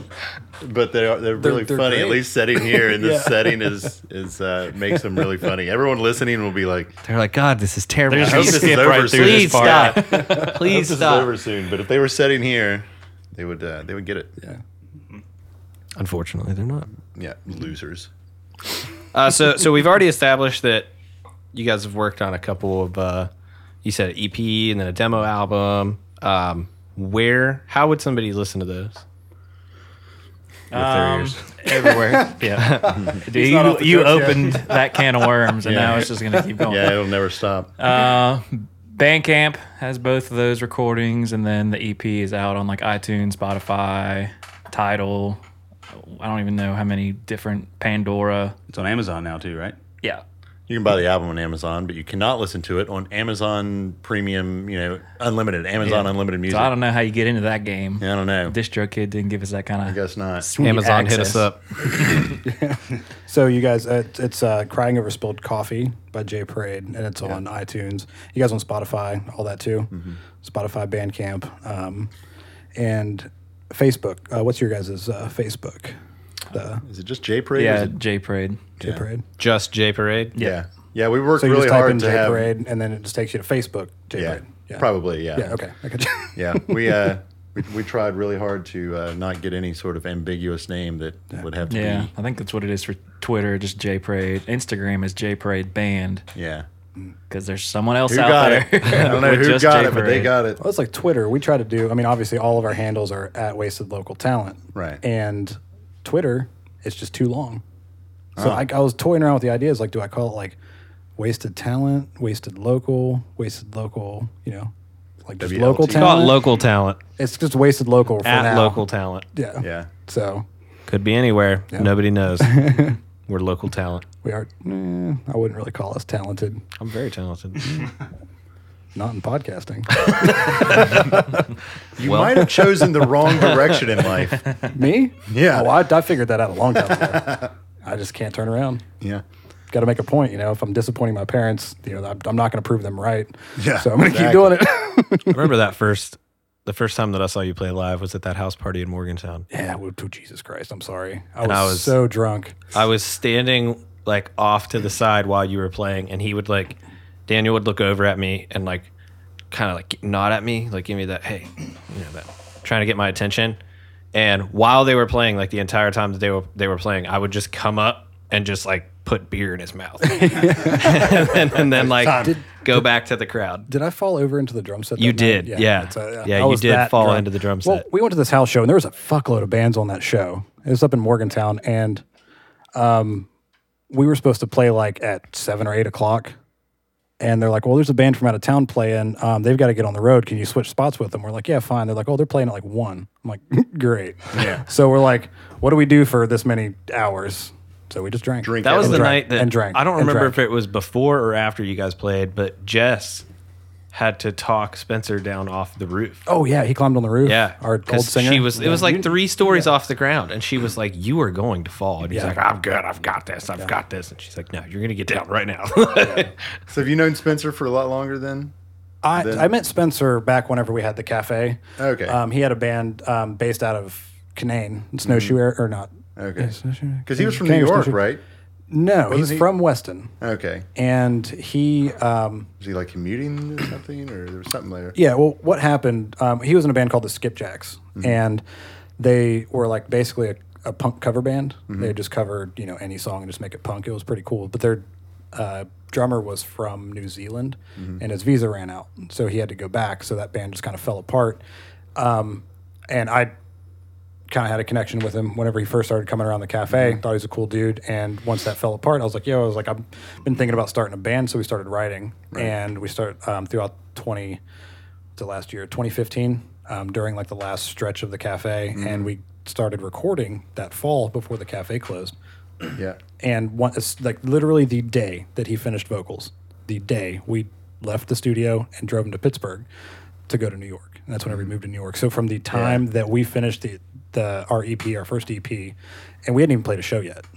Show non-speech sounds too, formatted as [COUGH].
but they are they're, really they're funny. At great. least [LAUGHS] setting here in this Yeah. setting is is uh, makes them really funny. Everyone listening will be like, [LAUGHS] They're like, [LAUGHS] God, this is terrible. They're just hope gonna this is skip over right through [LAUGHS] Please this part. stop. Please "This is over stop. soon." But if they were setting here, they would uh, they would get it. Yeah. Unfortunately, they're not. Yeah, losers. Uh, so, so we've already established that you guys have worked on a couple of, uh, you said an EP and then a demo album. Um, where, how would somebody listen to those? With their Um, ears. [LAUGHS] everywhere. yeah. Dude, not off you the you hook yet. opened that can of worms, and Yeah. now it's just going [LAUGHS] to keep going. Yeah, it'll never stop. Uh, Bandcamp has both of those recordings, and then the EP is out on like iTunes, Spotify, Tidal. I don't even know how many different Pandora. It's on Amazon now too, right? Yeah. You can buy the album on Amazon, but you cannot listen to it on Amazon Premium. You know, unlimited Amazon unlimited music. So I don't know how you get into that game. Yeah, I don't know. Distro Kid didn't give us that kind of. I guess not. Amazon hit us up. [LAUGHS] So you guys, uh, it's- it's uh, "Crying Over Spilled Coffee" by Jay Parade, and it's on iTunes. You guys on Spotify, all that too. Mm-hmm. Spotify, Bandcamp, um, and Facebook. Uh, what's your guys' uh, Facebook? The Is it just J Parade? Yeah, Is it- J Parade. Jay Parade. Just J Parade. yeah. yeah. we worked So you really just type hard in to Jay have. Parade, and then it just takes you to Facebook Jay Yeah, Parade. Probably. Yeah. Yeah. Okay. I got you. [LAUGHS] yeah. We [LAUGHS] uh, we, we tried really hard to uh, not get any sort of ambiguous name that would have to Yeah, I think that's what it is for Twitter. Just J Parade. Instagram is J Parade Band be. Yeah. because there's someone else Who out got there. it? [LAUGHS] I [LAUGHS] don't know [LAUGHS] with who just got J it, but they Parade. got it. Well, it's like Twitter. We try to do. I mean, obviously, all of our handles are at Wasted Local Talent. Right. And Twitter, it's just too long. Oh. So I, I was toying around with the ideas. Like, do I call it like Wasted Talent, Wasted Local, Wasted Local? You know, like just WLT. local It's Call it talent. local talent. it's just Wasted Local for At now. local talent. Yeah. Yeah. So Could be anywhere. Nobody [LAUGHS] knows. We're local talent. we are. eh, I wouldn't really call us talented. I'm very talented. [LAUGHS] Not in podcasting. [LAUGHS] You might have chosen the wrong direction in life. [LAUGHS] Me? Yeah. Oh, I, I figured that out a long time ago. I just can't turn around. Yeah. got to make a point. You know, if I'm disappointing my parents, you know, I'm, I'm not going to prove them right. Yeah, So I'm going to exactly. keep doing it. [LAUGHS] I remember that first, the first time that I saw you play live was at that house party in Morgantown. yeah. Well, to Jesus Christ. I'm sorry. I was, And I was- so drunk. I was standing like off to the side while you were playing, and he would like, Daniel would look over at me and like, kind of like nod at me, like give me that hey, you know that, trying to get my attention. And while they were playing, like the entire time that they were they were playing, I would just come up and just like put beer in [LAUGHS] his mouth, [LAUGHS] and then, and then like go back to the crowd. Did I fall over into the drum set? that You night? did, yeah. it's, uh, Yeah, I you was did that fall into the drum Well, set. we went to this house show and there was a fuckload of bands on that show. It was up in Morgantown and um, we were supposed to play like at seven or eight o'clock. And they're like, well, there's a band from out of town playing. Um, they've got to get on the road. Can you switch spots with them? We're like, yeah, fine. They're like, oh, they're playing at like one. I'm like, [LAUGHS] great. Yeah. So we're like, what do we do for this many hours? So we just drank. Drink That was And the drank, night that and drank, I don't and remember drank. if it was before or after you guys played, but Jess had to talk Spencer down off the roof. Oh, yeah. He climbed on the roof. Yeah, Our old 'cause singer. She was. It Yeah. was like three stories off the ground, and she was like, "You are going to fall." And he's Yeah. like, "I'm good. I've got this. I've got this." And she's like, "No, you're gonna get down right now." [LAUGHS] So have you known Spencer for a lot longer than? I, then- I met Spencer back whenever we had the cafe. Okay. Um, he had a band um, based out of Canaan, Snowshoe Air, or not. Mm-hmm. Okay. Snowshoe- Because he was from Canaan New or York, Snowshoe- right? No, he's he? from Weston. Okay. And he, um, Was he like commuting or something, or there was something there? yeah, well, what happened? Um, he was in a band called the Skipjacks, and they were like basically a, a punk cover band. They just covered, you know, any song and just make it punk. It was pretty cool. But their uh, drummer was from New Zealand, and his visa ran out, so he had to go back. So that band just kind of fell apart. Um, and I kind of had a connection with him whenever he first started coming around the cafe. Thought he was a cool dude. And once that fell apart, I was like, yo, I was like, I've been thinking about starting a band. So we started writing. And we started um, throughout 20 to last year, 2015, um, during like the last stretch of the cafe. And we started recording that fall before the cafe closed. Yeah. And one, it's like literally the day that he finished vocals, the day we left the studio and drove him to Pittsburgh to go to New York. And that's whenever we moved to New York. So from the time that we finished the, the our EP, our first EP, and we hadn't even played a show yet.